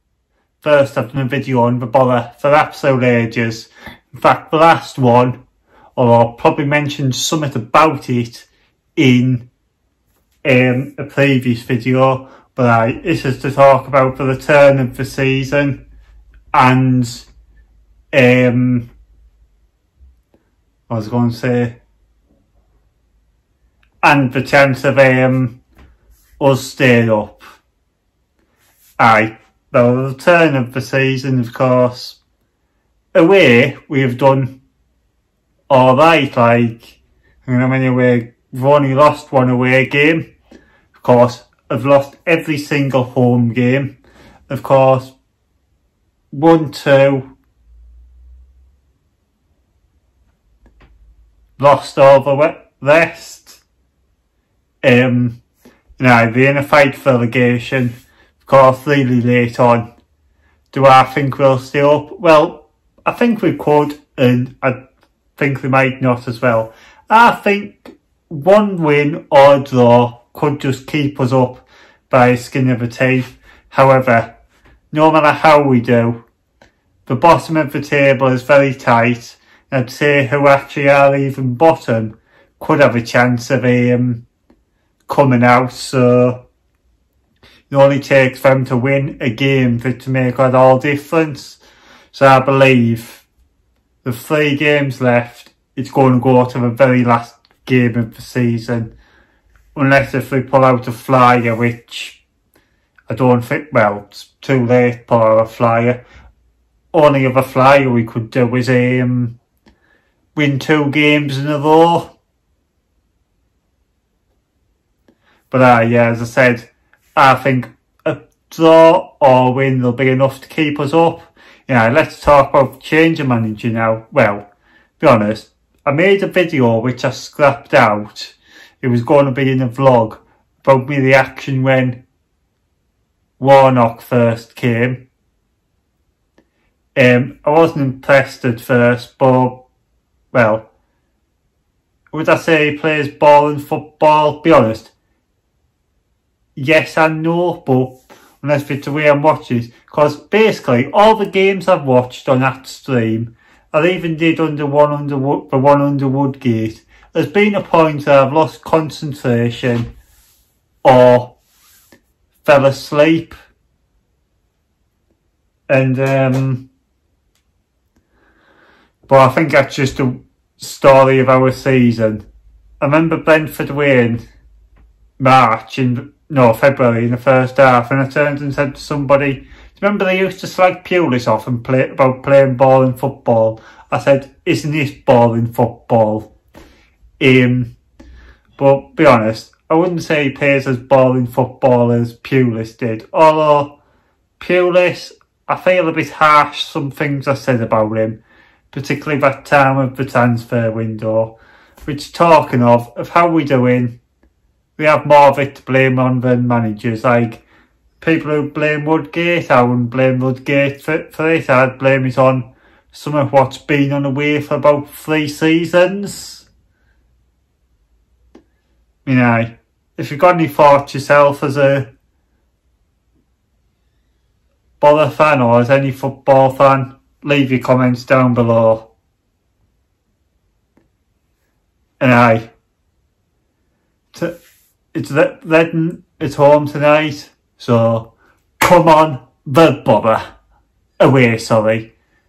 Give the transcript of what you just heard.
first I've done a video on the Boro for absolute ages. In fact the last one, or I'll probably mention something about it in um, a previous video, but I, this is to talk about the return of the season and um, I was going to say, and the chance of um, us staying up. Aye, the return of the season, of course. Away, we have done alright, like, I mean, anyway, we've only lost one away game. Of course, I've lost every single home game. Of course, one, two, lost all the rest. Um, know, they're in a fight for relegation. Of course, really late on. Do I think we'll stay up? Well, I think we could, and I think we might not as well. I think one win or draw could just keep us up by skin of the teeth. However, no matter how we do, the bottom of the table is very tight. I'd say who actually are even bottom could have a chance of a um, coming out. So it only takes them to win a game for to make that all difference. So I believe the three games left, it's going to go to the very last game of the season. Unless if we pull out a flyer, which I don't think, well, it's too late out a flyer. Only other flyer we could do is um, win two games in a row But uh, yeah, as I said, I think a draw or win will be enough to keep us up. Yeah, let's talk about change of manager now. Well, be honest, I made a video which I scrapped out. It was going to be in a vlog about me reaction when Warnock first came. Um, I wasn't impressed at first, but, well, would I say he plays ball and football? Be honest, yes and no, but unless it's the way I'm watching because basically all the games I've watched on that stream, I even did under one under the one under Woodgate, there's been a point where I've lost concentration or fell asleep. And um but I think that's just a story of our season. I remember Brentford winning March in no, February in the first half, and I turned and said to somebody, remember they used to slag Pulis off and play about playing ball and football? I said, isn't this boring football? Um, but be honest, I wouldn't say he plays as boring football as Pulis did. Although Pulis, I feel a bit harsh some things I said about him, particularly that time of the transfer window. Which talking of, of how we doing, we have more of it to blame on than managers. Like people who blame Woodgate, I wouldn't blame Woodgate for, for it. I'd blame it on some of what's been on the way for about three seasons. You know, if you've got any thoughts yourself as a Boro fan or as any football fan, leave your comments down below. And I, to, it's Reading, it's home tonight, so come on, the Boro. Away, sorry.